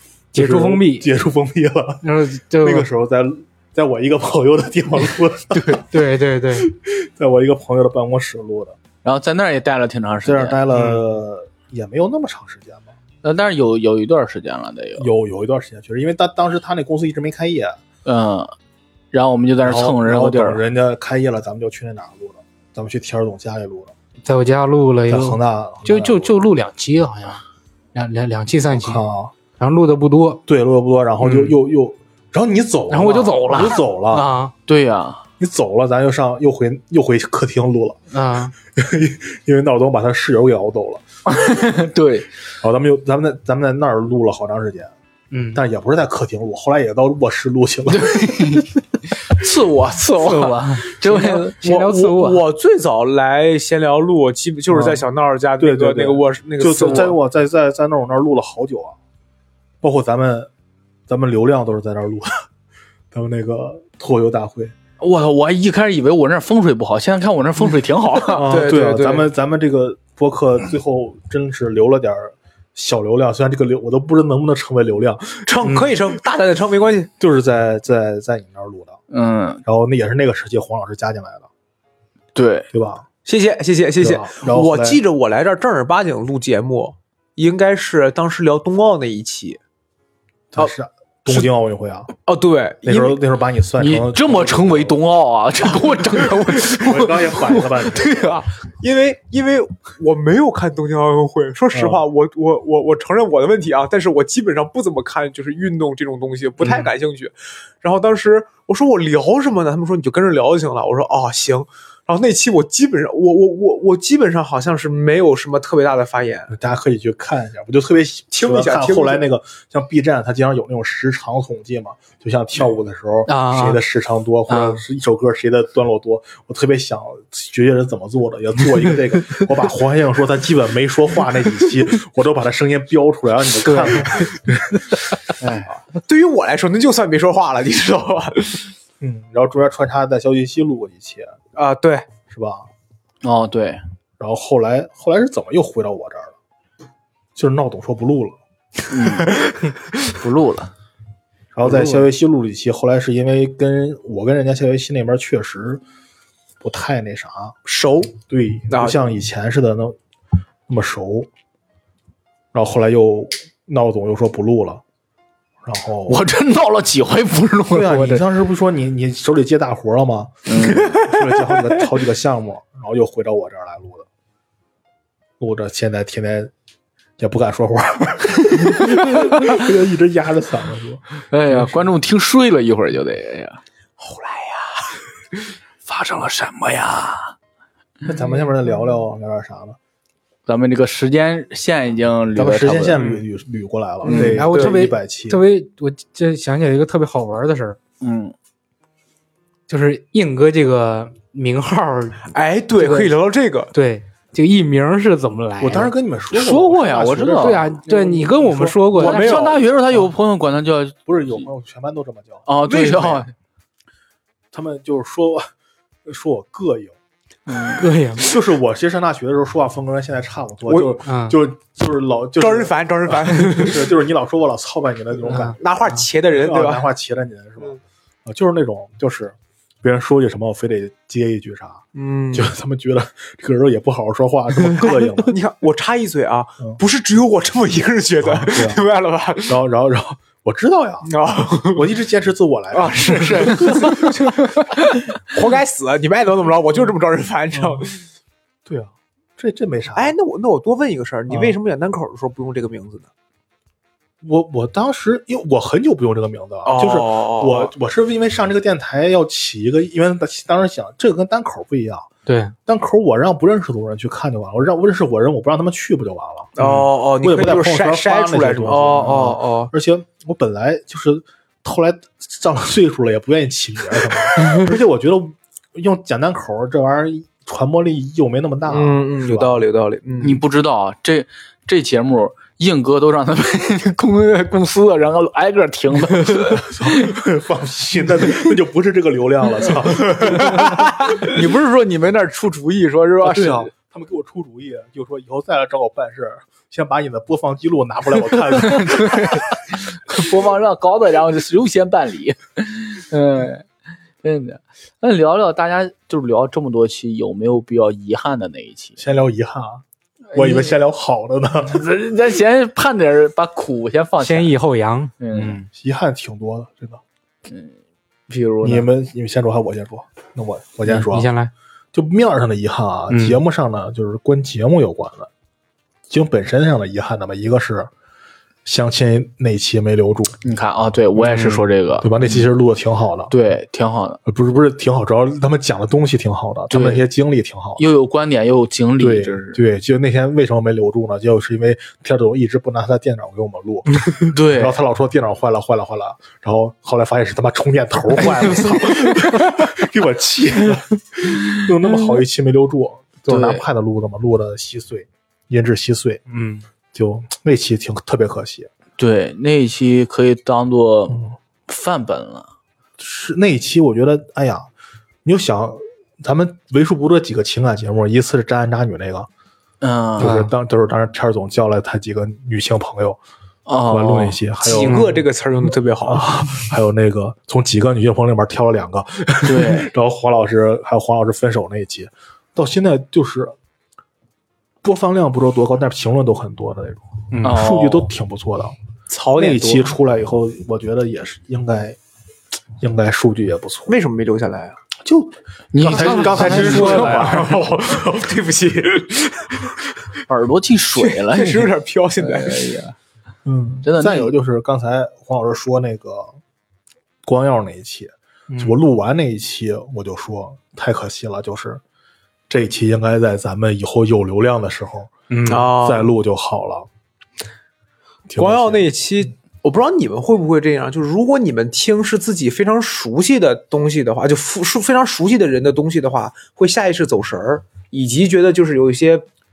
解除封闭解除封闭 了。然后就那个时候在在我一个朋友的地方录的， 对对对，在我一个朋友的办公室录的，然后在那儿也待了挺长时在那儿间，待了也没有那么长时间吧，呃，但是有有一段时间了，得有，有有一段时间确实，因为当当时他那公司一直没开业，嗯，然后我们就在那然儿后蹭哦然人家后地等儿，人家开业了，咱们就去那哪儿录的，咱们去田儿总家里录的，在我家录了一在恒个，大，哎就恒大就录的就录两期好像，两两两期三期，啊，然后录的不多对，录的不多，然后就嗯又又，然后你走了嘛，然后我就走了你就走了，啊对呀、 你走了，咱又上又回又回客厅录了，啊，因为闹钟把他室友给熬走了，对，然后咱们又咱们在咱们在那儿录了好长时间，嗯，但是也不是在客厅录，后来也到卧室录去了。 刺我，刺我，刺 我，这 位闲聊啊自我我我最早来闲聊录，我基本就是在小闹儿家那嗯对个对对那个卧室那个就次在卧在我在在在那我那儿录了好久啊，包括咱们咱们流量都是在这儿录的，咱们那个脱口秀大会我操！我还一开始以为我那儿风水不好，现在看我那儿风水挺好。啊对对啊对对咱们咱们这个播客最后真是留了点儿小流量，虽然这个流我都不知道能不能称为流量，称可以称，大胆的称没关系。就是在在在你那儿录的， 嗯，然后那也是那个时期黄老师加进来的，对，对吧？谢谢谢谢谢谢对啊。然后后我来记着我来这儿正儿八经录节目，应该是当时聊冬奥那一期。他是东京奥运会啊，哦，对，那时因候为那时候把你算你成这么称为，冬奥啊？这给我整的 我我刚也反应了半天。对啊，因为因为我没有看东京奥运会，说实嗯话，我我我我承认我的问题啊，但是我基本上不怎么看，就是运动这种东西，不太感兴嗯趣。然后当时我说我聊什么呢？他们说你就跟着聊就行了。我说哦行。然后那期我基本上，我我我我基本上好像是没有什么特别大的发言。 大家可以去看一下，我就特别喜听一下喜欢看听一下后来那个像 B 站，它经常有那种时长统计嘛，就像跳舞的时候、啊谁的时长多，或啊者是一首歌谁的段落多。我特别想学学人怎么做的，要做一个这个。 我把黄先生说他基本没说话那几期，我都把他声音标出来，让你们看看。对于我来说，那就算没说话了，你知道吧？ 嗯，然后中间穿插在消息西录过一期，啊、对，是吧？哦对，然后后来后来是怎么又回到我这儿了？就是闹总说不录了。不录了。然后在夏维西录了一期，后来是因为跟我跟人家夏维西那边确实不太那啥，熟对，啊不像以前似的那那么熟。然后后来又闹总又说不录了，然后我这闹了几回不录对了，啊， 我嗯你这当时不是说你你手里接大活了吗？手里接好几个好几个项目，然后又回到我这儿来录的，录着现在天天也不敢说话， 就一直压着嗓子说。哎呀，观众听睡了一会儿就得哎呀。后来呀， 发生了什么呀？那咱们要不然再聊聊啊，聊点啥呢？咱们这个时间线已经捋咱嗯得们时差间不多线了捋捋捋过来了，嗯对，哎我特别一百期，特别，我这想起来一个特别好玩的事儿，嗯，就是硬哥这个名号，哎，对，这个可以聊聊这个。对这个艺名是怎么来的？我当时跟你们说说过呀我知道对啊，对你跟我们说过，我没有上大学的时候，他有朋友管他叫不是有朋友全班都这么叫，哦，对为什么叫呀他们就是说我说我膈应，对呀，就是我其实上大学的时候说话风格跟现在差不多，我就是嗯就是就是老就是招人烦，招人烦， 是就是你老说我老操办你的那种感觉，拿话茄的嗯人，对哦拿吧？话切着您是吧嗯？啊，就是那种就是别人说句什么，我非得接一句啥，嗯就他们觉得这个人也不好好说话，这么膈应 嘛你看，我插一嘴啊嗯，不是只有我这么一个人觉得啊对啊，明白了吧？然后然后然后我知道呀， 啊我一直坚持自我来着 啊，。是是，活该死！啊你们爱怎么怎么着，我就是这么招人烦，你知道吗？嗯对啊，这这没啥。哎，，那我那我多问一个事儿，你啊为什么演单口的时候不用这个名字呢？我我当时因为我很久不用这个名字了，哦就是哦我我是因为上这个电台要起一个，因为当时想这个跟单口不一样，对，单口我让不认识的人去看就完了，我让不认识我人我不让他们去不就完了？哦哦，你嗯我也可不在以就是朋筛友圈发筛出那来些是吗？东哦西嗯哦而且我本来就是后来上了岁数了，也不愿意起名儿什么 的，而且我觉得用简单口儿这玩意儿传播力又没那么大，哦，嗯嗯，是有吧道理有道理，嗯，你不知道啊，这这节目硬哥都让他们 公公司的，然 后挨个停了。 放心，那那就不是这个流量了， 操！你不是说你们那儿出主意说是吧？对啊，他们给我出主意，就说以后再来找我办事儿，先把你的播放记录拿出来我看 看。播放量高的，然后就优先办理。嗯，真的。那聊聊大家就是聊这么多期，有没有比较遗憾的那一期？先聊遗憾，啊，我以哎为先聊好的呢，咱咱先盼点儿把苦先放下先。抑后扬，嗯， 遗憾挺多的，真的。比如呢你们你们先说，还是我先说？那我我先说啊你，先来，就面儿上的遗憾啊，嗯节目上呢就是跟节目有关的，节目本身上的遗憾呢嘛，一个是相亲那期没留住，你看啊，对我也是说这个，对吧？那期其实录的挺好的。对，挺好的，呃不是不是挺好，主要他们讲的东西挺好的，他们那些经历挺好的。又有观点又有经历，对这是对，就那天为什么没留住呢？就是因为天总一直不拿他电脑给我们录，对然后他老说电脑坏了坏了坏了，然后后来发现是他妈充电头坏了，操， 给我气的，用那么好一期没留住，就是拿对 pad 录的嘛，录的稀碎，音质稀碎，嗯，就那期挺特别可惜。对那一期可以当做范本了。是那一期，我觉得，哎呀，你就想咱们为数不多几个情感节目，一次是渣男渣女那个，嗯，就啊是当就是当时天儿总叫来他几个女性朋友，哦，完录那期，还几有个这个词儿用的特别好，还有那个从几个女性朋友里面挑了两个，对，然后黄老师还有黄老师分手那一期，到现在就是播放量不知道多高，但是评论都很多的那种，哦嗯数据都挺不错的。槽那点一多期出来以后，我觉得也是应该，应该数据也不错。为什么没留下来啊？就你刚才刚才真说了 呀，哦对不起，耳朵进水了，确你实有点飘。现在哎呀，嗯，真的再那有就是刚才黄老师说那个光耀那一期，嗯我录完那一期我就说太可惜了，就是这一期应该在咱们以后有流量的时候嗯啊再录就好了。挺可惜光耀那一嗯期，我不知道你们会不会这样，就如果你们听是自己非常熟悉的东西的话，就熟熟非常熟悉的人的东西的话，会下意识走神儿，以及觉得就是有一些